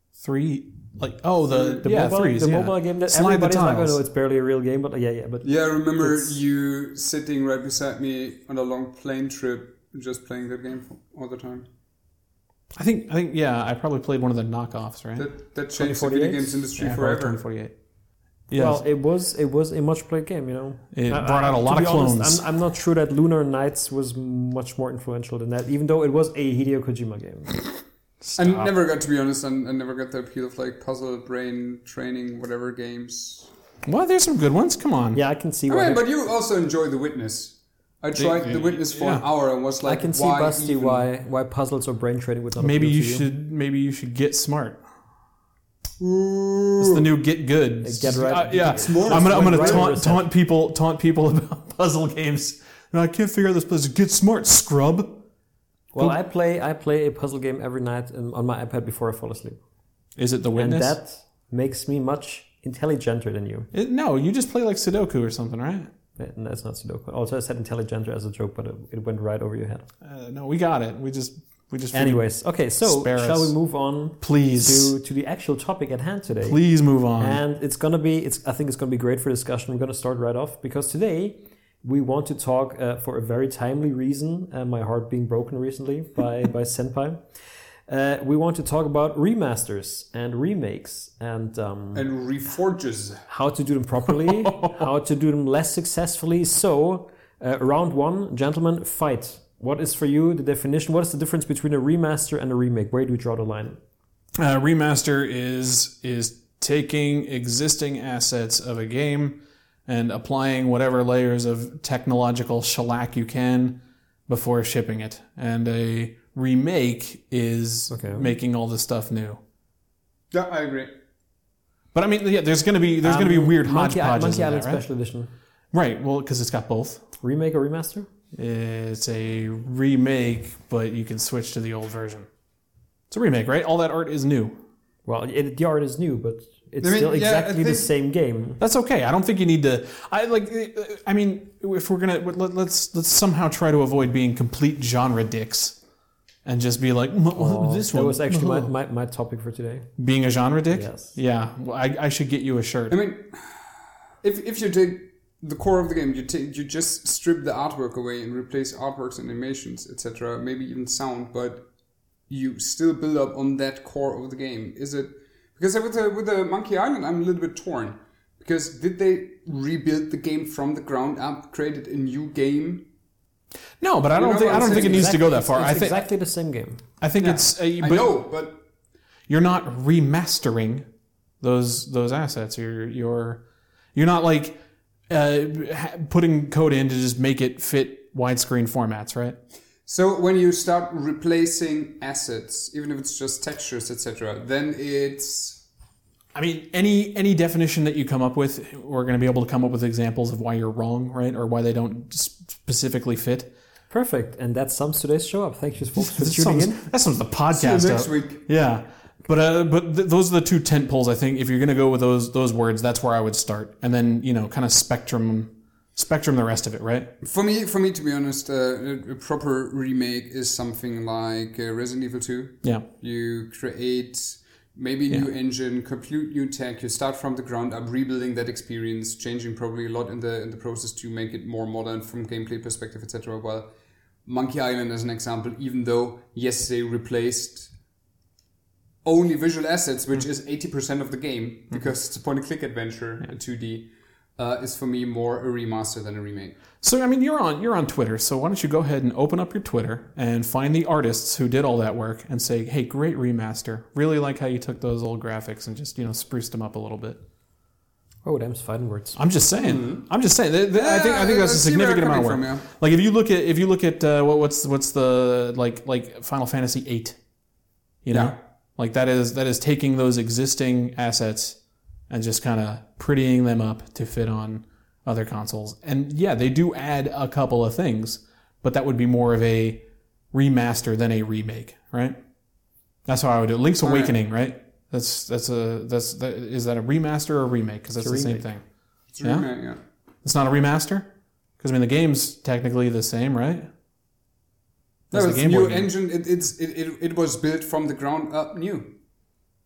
Three, like oh the the yeah, mobile, threes, the yeah. mobile game that Slide the everybody's like, oh tiles. no, it's barely a real game, but yeah, yeah, but yeah I remember It's- you sitting right beside me on a long plane trip just playing that game all the time I think I think yeah, I probably played one of the knockoffs, right? that that changed the video 2048? games industry yeah, forever Forty eight. Yes. Well, it was it was a much played game, you know. It I- brought I- out a to lot be of honest, clones. I'm, I'm not sure that Lunar Nights was much more influential than that, even though it was a Hideo Kojima game. I Stop. never got to be honest I, I never got the appeal of like puzzle brain training whatever games Well, there's some good ones. Come on. yeah, I can see I why. mean, they- but you also enjoy The Witness. I tried The Witness for an yeah. hour and was I like, can see why Busty even? why why puzzles or brain trading would not. Maybe appeal you to should maybe you should get smart. Ooh. It's the new get good. Get right- Uh, yeah. It's more- I'm gonna I'm it's gonna more taunt right. taunt people taunt people about puzzle games. No, I can't figure out this puzzle. Get smart, scrub. Well, I play I play a puzzle game every night um, on my iPad before I fall asleep, Is it the and witness? that makes me much intelligenter than you. It- no, you just play like Sudoku or something, right? And that's not Sudoku. Also, I said intelligenter as a joke, but it, it went right over your head. Uh, no, we got it. We just we just Anyways, okay, so Spare shall us. we move on please to to the actual topic at hand today? please move on. And it's gonna be, it's, I think it's gonna be great for discussion. We're gonna start right off because today we want to talk uh, for a very timely reason, uh, my heart being broken recently by, by Senpai. Uh, we want to talk about remasters and remakes and um, And reforges. how to do them properly, how to do them less successfully. So, uh, round one, gentlemen, fight. What is for you the definition? What is the difference between a remaster and a remake? Where do we draw the line? uh, remaster is is taking existing assets of a game and applying whatever layers of technological shellac you can before shipping it. And a remake is Okay. making all this stuff new. Yeah, I agree. But I mean, yeah, there's gonna be there's gonna be Um, weird Monkey, hodgepodges Monkey in Island that, right? Special Edition. Right. Well, because it's got both. Remake or remaster? It's a remake, but you can switch to the old version. It's a remake, right? All that art is new. Well, it, the art is new, but it's I mean, still yeah, I exactly the think- same game. That's okay. I don't think you need to. I like. eh, I mean, if we're gonna let, let's let's somehow try to avoid being complete genre dicks, and just be like "Mm, well, Oh, this that one was actually my, my, my topic for today. being a genre dick. Yes. Yeah. Well, I, I should get you a shirt. I mean, if, if you take the core of the game, you, take, you just strip the artwork away and replace artworks, animations, etc., maybe even sound, but you still build up on that core of the game. Is it. Because with the, with the Monkey Island, I'm a little bit torn. Because did they rebuild the game from the ground up, created a new game? No, but I don't know think I what, don't it's think it needs to go that It's- far. It's I think exactly the same game. I think it's uh, I but know, but you're not remastering those those assets. You're you're you're not like uh, ha- putting code in to just make it fit widescreen formats, right? So when you start replacing assets, even if it's just textures, etc., then it's I mean, any any definition that you come up with, we're going to be able to come up with examples of why you're wrong, right, or why they don't s- specifically fit. Perfect. And that sums today's show up. Thank you, folks, for That tuning in. sums, that sums the podcast See you next up. week. Yeah, but uh, but th- those are the two tent poles. I think if you're going to go with those those words, that's where I would start, and then you know, kind of spectrum spectrum the rest of it, right? for me. For me, to be honest, uh, a- a proper remake is something like uh, Resident Evil Two. Yeah. You create maybe a new engine, complete new tech. You start from the ground up, rebuilding that experience, changing probably a lot in the in the process to make it more modern from gameplay perspective, etc. Well, Monkey Island as an example, even though yes, they replaced only visual assets, Mm. which is eighty percent of the game Mm-hmm. because it's a point and click adventure, a two D. Uh, is for me more a remaster than a remake. So I mean, you're on you're on Twitter, so why don't you go ahead and open up your Twitter and find the artists who did all that work and say, "Hey, great remaster! Really like how you took those old graphics and just you know spruced them up a little bit." Oh, damn, it's fighting words. I'm just saying. I'm just saying. Th- th- I think I think Yeah, that's a I see where you're significant amount of work. coming from, Like if you look at if you look at uh, what, what's what's the like like Final Fantasy VIII, you know, Yeah. like that is that is taking those existing assets and just kind of prettying them up to fit on other consoles. And yeah, they do add a couple of things, but that would be more of a remaster than a remake, right? That's how I would do. it. Link's Awakening, right? That's that's a that's that, is that a remaster or a remake? Because that's the same thing. It's a remake, yeah. It's not a remaster? Because, I mean, the game's technically the same, right? No, That's the it's Game Boy new game. engine. It, it's it, it, it was built from the ground up new.